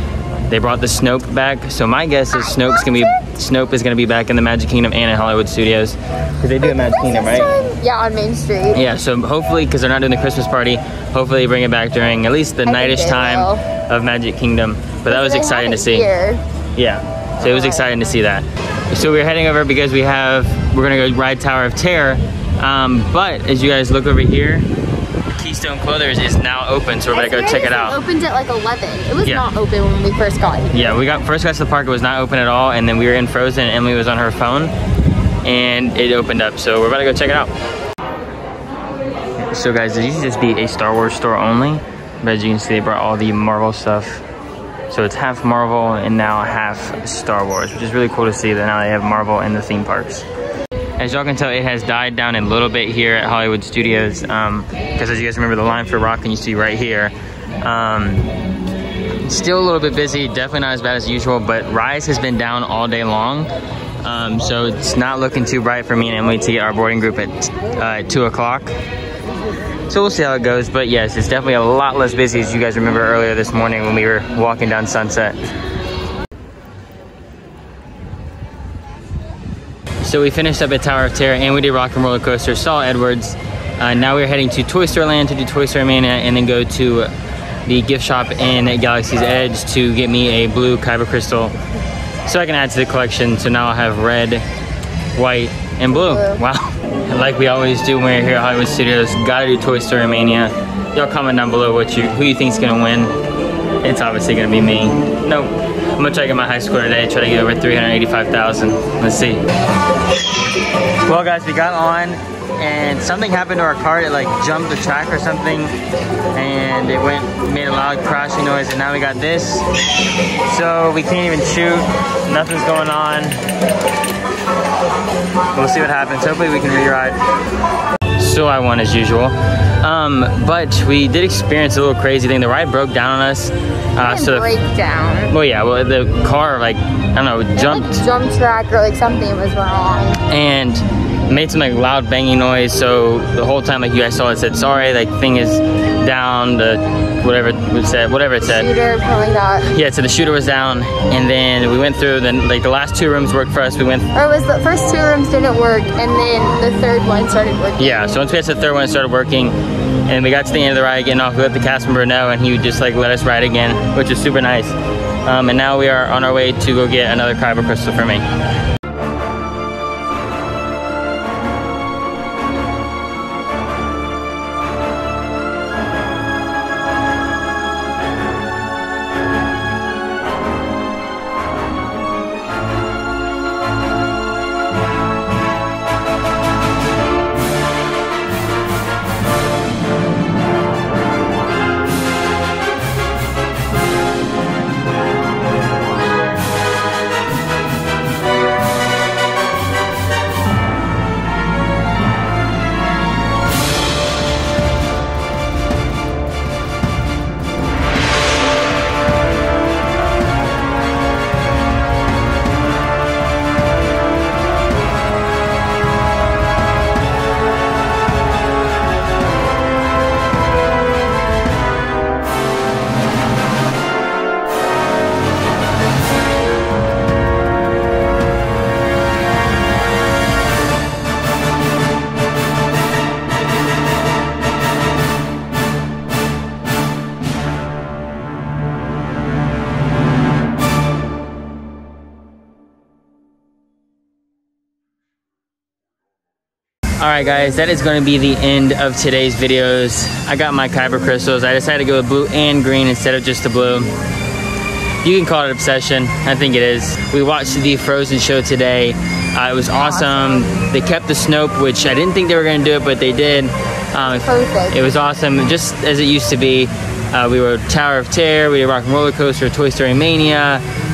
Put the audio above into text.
they brought the Snoap back. So my guess is Snoap's gonna be Snoap is gonna be back in the Magic Kingdom and in Hollywood Studios because they do a Magic Kingdom, right? Yeah, on Main Street. Yeah. So hopefully, because they're not doing the Christmas party, hopefully they bring it back during at least the think nightish time will. of Magic Kingdom. But that was exciting to see. Here. Yeah. So it was oh, exciting to see that. So we're heading over because we have we're gonna go ride Tower of Terror. Um, but as you guys look over here, Keystone Clothiers is now open, so we're gonna go check it out. opened at like 11. It was Yeah. not open when we first got here. Yeah, we got first got to the park. It was not open at all, and then we were in Frozen. and Emily was on her phone, and it opened up. So we're about to go check it out. So guys, this used to just be a Star Wars store only, but as you can see, they brought all the Marvel stuff. So it's half Marvel and now half Star Wars, which is really cool to see that now they have Marvel in the theme parks. As y'all can tell, it has died down a little bit here at Hollywood Studios. Because as you guys remember, the line for Rockin' you see right here. Um, still a little bit busy, definitely not as bad as usual, but Rise has been down all day long. Um, so it's not looking too bright for me and Emily to get our boarding group at uh, 2 o'clock. So we'll see how it goes, but yes, it's definitely a lot less busy as you guys remember earlier this morning when we were walking down Sunset. So we finished up at Tower of Terror and we did Rock and Roller Coaster, saw Edwards. Uh, now we're heading to Toy Story Land to do Toy Story Mania and then go to the gift shop in Galaxy's Edge to get me a blue Kyber Crystal so I can add to the collection. So now I'll have red, white, and blue. Blue. Wow. like we always do when we're here at Hollywood Studios, gotta do Toy Story Mania. Y'all comment down below what you who you think's gonna win. It's obviously gonna be me. Nope. I'm gonna try to get my high score today, try to get over 385,000. Let's see. Well guys, we got on and something happened to our car. It like jumped the track or something and it went, made a loud crashing noise and now we got this. So we can't even shoot, nothing's going on. We'll see what happens. Hopefully we can reride. So I won as usual. Um, but we did experience a little crazy thing. The ride broke down on us. Uh, so the- break down. well, yeah, well, the car, like, I don't know, jumped Like jump track or like something was wrong. and made some like loud banging noise. So the whole time, like you guys saw, it said sorry, like thing is down. The whatever it said, whatever it said. Shooter, like that. Yeah, so the shooter was down, and then we went through. Then like the last two rooms worked for us. We went. Or was the first two rooms didn't work and then the third one started working. Yeah, so once we got to the third one, it started working, and we got to the end of the ride, again. off. We let the cast member know, and he would just like let us ride again, which was super nice. Um, and now we are on our way to go get another Kyber crystal for me. All right, guys, that is going to be the end of today's videos. I got my Kyber crystals. I decided to go with blue and green instead of just the blue. You can call it obsession. I think it is. We watched the Frozen show today. Uh, it was awesome. They kept the Snoap, which I didn't think they were going to do it, but they did. Um, Perfect. It was awesome, just as it used to be. Uh, we were Tower of Terror, we were Rock and Roller Coaster, Toy Story Mania,